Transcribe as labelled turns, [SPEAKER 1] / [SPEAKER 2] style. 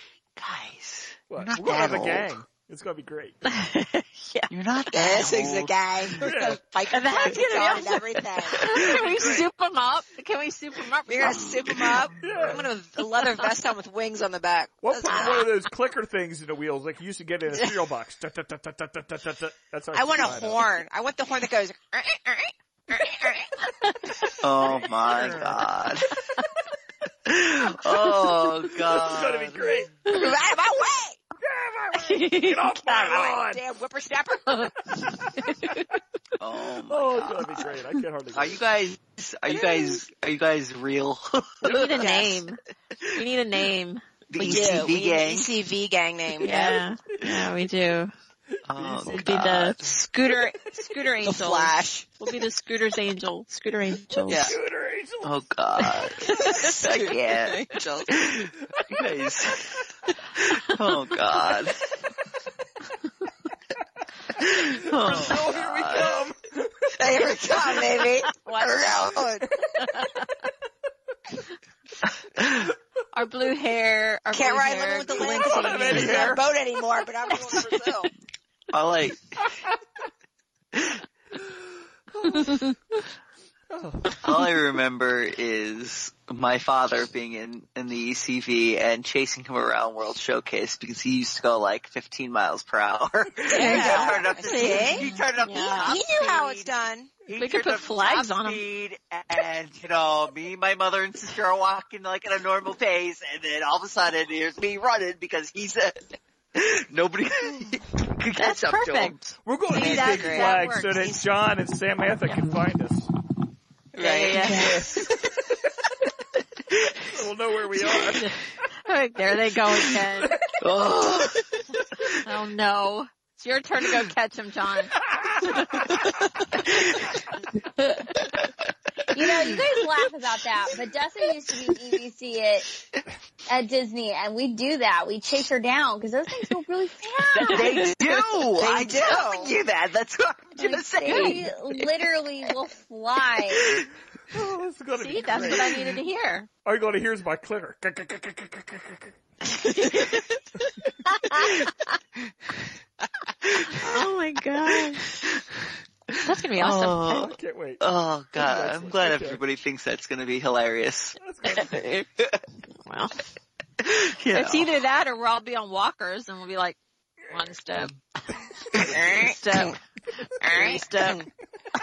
[SPEAKER 1] guys,
[SPEAKER 2] What?
[SPEAKER 1] Not
[SPEAKER 2] We're gonna have
[SPEAKER 1] that
[SPEAKER 2] a gang. It's gonna be great.
[SPEAKER 1] you're not.
[SPEAKER 3] This
[SPEAKER 1] that
[SPEAKER 3] is a
[SPEAKER 1] old.
[SPEAKER 3] guy who's gonna fight for
[SPEAKER 4] That's
[SPEAKER 3] his
[SPEAKER 4] gonna
[SPEAKER 3] job
[SPEAKER 4] be
[SPEAKER 3] and everything.
[SPEAKER 4] Can we soup them up? Can we soup them up?
[SPEAKER 3] We're gonna soup him up.
[SPEAKER 2] Yeah.
[SPEAKER 3] I'm gonna a leather vest on with wings on the back.
[SPEAKER 2] What
[SPEAKER 3] That's-
[SPEAKER 2] put one of those clicker things in the wheels like you used to get in a cereal box? Tut, tut, tut, tut, tut, tut, tut, tut. That's our
[SPEAKER 3] I want a
[SPEAKER 2] society.
[SPEAKER 3] horn. I want the horn that goes. "Eh, eh, eh, eh, eh, eh."
[SPEAKER 1] Oh my god. oh god.
[SPEAKER 2] This is gonna be great.
[SPEAKER 3] Out of my way!
[SPEAKER 2] Get off my lawn.
[SPEAKER 3] Damn whippersnapper!
[SPEAKER 1] Oh my
[SPEAKER 2] Oh, it's
[SPEAKER 1] god.
[SPEAKER 2] gonna be great. I can't hardly.
[SPEAKER 1] Are you guys? Are you guys? Are you guys real?
[SPEAKER 4] We need a name. We need a name.
[SPEAKER 1] the
[SPEAKER 3] We
[SPEAKER 1] ECV
[SPEAKER 3] do. We E need an
[SPEAKER 1] gang.
[SPEAKER 3] ECV gang name.
[SPEAKER 4] Yeah. Yeah, we do.
[SPEAKER 1] Oh
[SPEAKER 4] We'll be
[SPEAKER 1] god.
[SPEAKER 4] the scooter, scooter
[SPEAKER 3] The
[SPEAKER 4] angels.
[SPEAKER 3] Flash.
[SPEAKER 4] We'll be the scooters angel, scooter angels.
[SPEAKER 1] Yeah.
[SPEAKER 2] Scooter Angel.
[SPEAKER 1] Oh god. I can't. You guys. Oh God.
[SPEAKER 2] Oh, here we come.
[SPEAKER 3] There we come, baby. Around.
[SPEAKER 4] Our blue hair, our
[SPEAKER 3] Can't
[SPEAKER 4] blue
[SPEAKER 3] ride
[SPEAKER 4] hair,
[SPEAKER 3] alone with the
[SPEAKER 4] glitzy.
[SPEAKER 3] lens. I don't have a boat anymore, but I'm going to Brazil.
[SPEAKER 1] I like. All I remember is my father being in, in the ECV and chasing him around World Showcase because he used to go like 15 miles per hour.
[SPEAKER 3] you
[SPEAKER 1] he
[SPEAKER 3] go.
[SPEAKER 1] turned up the,
[SPEAKER 3] See?
[SPEAKER 1] he turned up the
[SPEAKER 4] Yeah.
[SPEAKER 1] top
[SPEAKER 3] He knew how
[SPEAKER 1] speed.
[SPEAKER 3] it's done.
[SPEAKER 1] He
[SPEAKER 4] We could
[SPEAKER 1] turned
[SPEAKER 4] put
[SPEAKER 1] up the
[SPEAKER 4] flags
[SPEAKER 1] top
[SPEAKER 4] on 'em.
[SPEAKER 1] speed And you know, me, my mother, and sister are walking like at a normal pace, and then all of a sudden, here's me running because he's a nobody could
[SPEAKER 4] That's
[SPEAKER 1] catch up to him.
[SPEAKER 4] perfect.
[SPEAKER 2] We're going to
[SPEAKER 3] See,
[SPEAKER 2] need
[SPEAKER 3] that-
[SPEAKER 2] big
[SPEAKER 3] that
[SPEAKER 2] flags so
[SPEAKER 4] works.
[SPEAKER 2] that John and Samantha can find us.
[SPEAKER 1] Right?
[SPEAKER 2] So we'll know where we are. Oh,
[SPEAKER 4] Alright, there they go again.
[SPEAKER 1] Oh,
[SPEAKER 4] Oh no. It's your turn to go catch him, John.
[SPEAKER 5] You know, you guys laugh about that, but Dustin used to be EVC at, at Disney and we do that. We chase her down because those things go really fast.
[SPEAKER 1] They do. I
[SPEAKER 3] do.
[SPEAKER 1] tell you that. That's what I'm gonna
[SPEAKER 5] Like,
[SPEAKER 1] say.
[SPEAKER 5] they literally will fly.
[SPEAKER 2] Oh, this is gonna
[SPEAKER 4] See,
[SPEAKER 2] be
[SPEAKER 4] that's
[SPEAKER 2] great.
[SPEAKER 4] what I needed to hear.
[SPEAKER 2] All you're gonna hear is my clicker.
[SPEAKER 4] Oh my gosh. That's gonna be awesome.
[SPEAKER 2] I
[SPEAKER 1] Oh,
[SPEAKER 2] can't wait.
[SPEAKER 1] oh god! I'm glad
[SPEAKER 2] Okay.
[SPEAKER 1] everybody thinks that's gonna be hilarious.
[SPEAKER 2] That's gonna be-
[SPEAKER 4] Well,
[SPEAKER 1] You
[SPEAKER 4] it's
[SPEAKER 1] know.
[SPEAKER 4] either that or we'll all be on walkers and we'll be like, one step,
[SPEAKER 3] Alright.
[SPEAKER 4] step, three step.